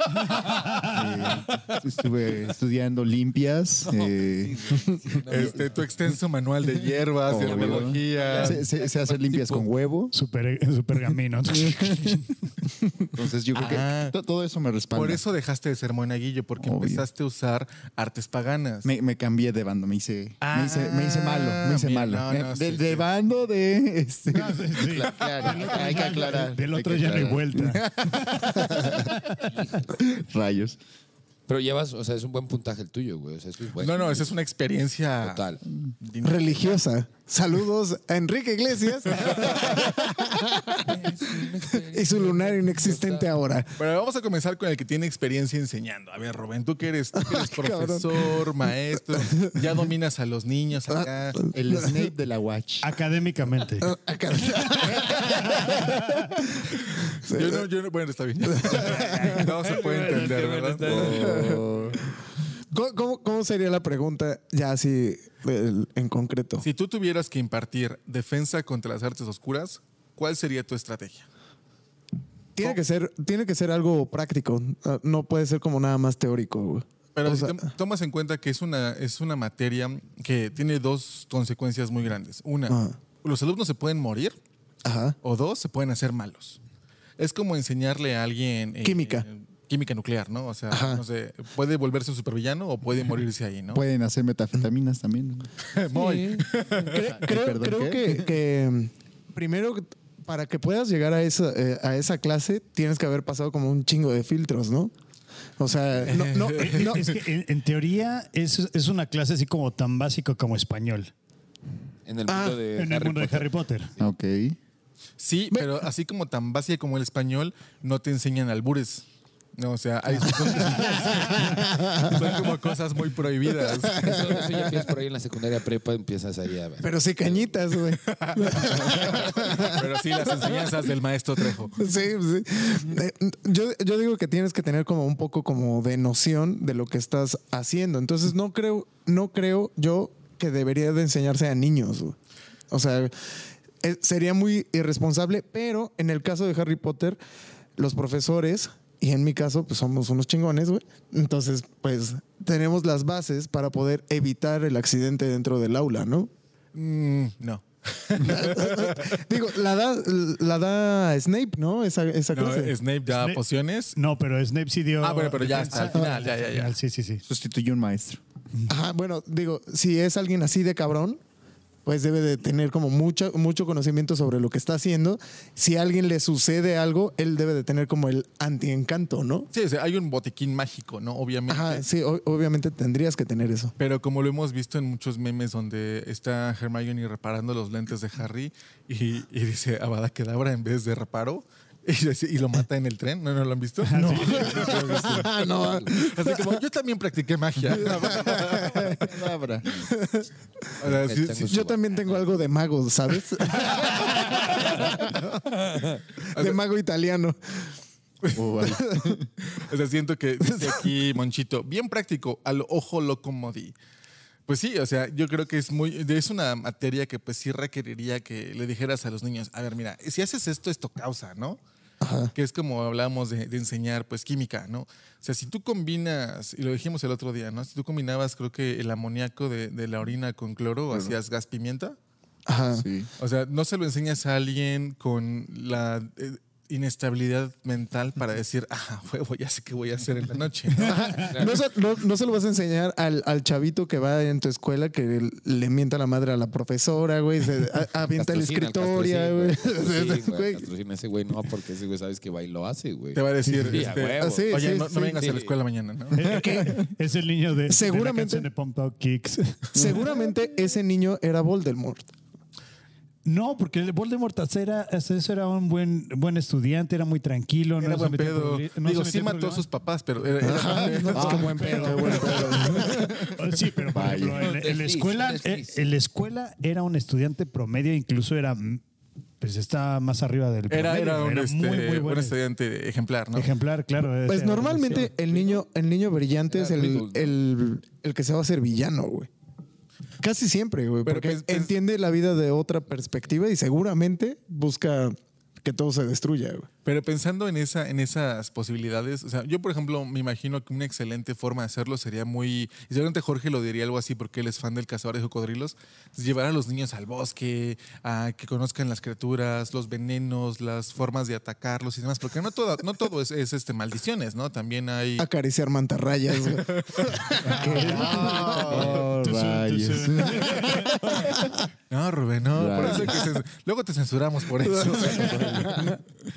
Eh, estuve estudiando limpias. eh, Este, tu extenso manual de hierbas, Obvio. herbología. se, se- se hace limpias con huevo. Super, super gamino. Entonces yo creo Ah. que to- todo eso me respalda. Por eso dejaste de ser monaguillo, porque Obvio. empezaste a usar artes paganas. me, me cambié de bando, me hice, me hice, me Ah, hice malo, me hice bien, malo. no, Me- no, de, sí, de sí. bando de... este, sí. claro, hay que aclarar. Del hay otro que ya no hay aclarar. vuelta. Rayos. Pero llevas, o sea, es un buen puntaje el tuyo, güey. O sea, eso es bueno. No, no, esa es una experiencia Total. Religiosa. Saludos a Enrique Iglesias y su lunar inexistente ahora. Bueno, vamos a comenzar con el que tiene experiencia enseñando. A ver, Rubén, tú que eres, tú que eres Cabrón. profesor, maestro, ya dominas a los niños acá. El Snape de la Watch. Académicamente. Ah, Yo no, yo no, bueno, está bien. No se puede entender, ¿verdad? ¿Cómo, cómo, cómo sería la pregunta ya así el- en concreto? Si tú tuvieras que impartir defensa contra las artes oscuras, ¿cuál sería tu estrategia? Tiene, que ser, tiene que ser algo práctico. Ah, No puede ser como nada más teórico. güey. Pero O si sea, ah. tom- tomas en cuenta que es una, es una materia que tiene dos consecuencias muy grandes. Una, Ajá. los alumnos se pueden morir ajá. o dos, se pueden hacer malos. Es como enseñarle a alguien... eh, Química. química nuclear, ¿no? O sea, Ajá. Pues, no sé, puede volverse un supervillano o puede morirse ahí, ¿no? Pueden hacer metafetaminas también. ¿no? Voy. Cre- creo Ah, perdón, creo ¿qué? que, que, mm, primero, para que puedas llegar a esa, eh, a esa clase, tienes que haber pasado como un chingo de filtros, ¿no? O sea, no, no, no. eh, Es que en, en teoría es, es una clase así como tan básico como español. En el mundo Ah, Eh, de. En el Harry mundo de Potter. Harry Potter. Ok. Sí, pero así como tan básica como el español, no te enseñan albures. No, o sea, hay son, son como cosas muy prohibidas. Eso, eso ya empiezas por ahí en la secundaria prepa, empiezas ahí a ver. Pero sí cañitas, güey. Pero sí, las enseñanzas del maestro Trejo. Sí, sí. Eh, Yo, yo digo que tienes que tener como un poco como de noción de lo que estás haciendo. Entonces no creo, no creo yo que debería de enseñarse a niños. güey. O sea, eh, sería muy irresponsable, pero en el caso de Harry Potter, los profesores, y en mi caso, pues somos unos chingones, güey. Entonces, pues tenemos las bases para poder evitar el accidente dentro del aula, ¿no? Mm, no. Digo, la da, la da Snape, ¿no? Esa, esa No, clase. Snape da Snape- pociones. No, pero Snape sí dio. Ah, bueno, pero ya hasta el defensa. final, ya, ya, ya. Al final, Sí, sí, sí. Sustituyó un maestro. Ajá, bueno, digo, si es alguien así de cabrón, pues debe de tener como mucho, mucho conocimiento sobre lo que está haciendo. Si a alguien le sucede algo, él debe de tener como el antiencanto, ¿no? Sí, o sea, hay un botiquín mágico, ¿no? Obviamente. Ajá, sí, o- obviamente tendrías que tener eso. Pero como lo hemos visto en muchos memes donde está Hermione reparando los lentes de Harry y, y dice Avada Kedavra en vez de reparo y, dice- y lo mata en el tren. ¿No, no lo han visto? Ah, No. no, Así como, yo también practiqué magia. O sea, sí, sí. yo también tengo algo de mago, ¿sabes? de mago italiano. Oh, vale. O sea, siento que dice aquí Monchito, bien práctico, al ojo locomodí. Pues sí, o sea, yo creo que es muy, es una materia que pues sí requeriría que le dijeras a los niños, a ver, mira, si haces esto, esto causa, ¿no? que es como hablamos de, de enseñar pues química, ¿no? O sea, si tú combinas, y lo dijimos el otro día, ¿no? Si tú combinabas creo que el amoníaco de, de la orina con cloro, hacías gas pimienta. Ajá. Sí. O sea, no se lo enseñas a alguien con la eh, inestabilidad mental para decir, ah, huevo, ya sé qué voy a hacer en la noche. ¿no? No, se, no- no se lo vas a enseñar al, al chavito que va en tu escuela que le mienta la madre a la profesora, güey. Se a- avienta el Castrocina, escritorio, güey. Castrocina, güey. Sí, güey, Güey. Castrocina, ese güey no, porque ese güey sabes que va y lo hace, güey. Te va a decir, Sí, a este, huevo. Sí, oye, sí, no, no sí. vengas a Sí. la escuela mañana, ¿no? Es el niño de, Seguramente- de la canción de Pump Out Kicks. Seguramente ese niño era Voldemort. No, porque el Voldemort era, hasta eso era un buen, buen estudiante, era muy tranquilo. Era no se buen metía en pedo. proble- no Digo, se sí metía en mató a problemas. sus papás, pero era- era buen pedo. qué Ah, buen pedo, qué buen pedo. Eh, Sí, pero por Vaya. ejemplo, en- en, la Desliz, escuela, eh, desliz. en la escuela era un estudiante promedio, incluso era, mm, pues está más arriba del promedio. Era, era un, este, muy, muy un buen estudiante ejemplar, ¿no? ejemplar, claro. Pues ese- normalmente el niño, el niño brillante Era es el, Riddle, ¿no? el, el que se va a hacer villano, güey. Casi siempre, güey. Pero Porque pues- pues- entiende la vida de otra perspectiva y seguramente busca que todo se destruya, güey. Pero pensando en, esa, en esas posibilidades, o sea, yo por ejemplo me imagino que una excelente forma de hacerlo sería muy, y seguramente Jorge lo diría algo así porque él es fan del cazador de cocodrilos, es llevar a los niños al bosque, a que conozcan las criaturas, los venenos, las formas de atacarlos y demás, porque no todo, no todo es, es, este, maldiciones, ¿no? También hay... Acariciar mantarrayas, güey. Oh, Too soon, too rayos. soon. No, Rubén, no. Por Claro. eso que cens- Luego te censuramos por eso.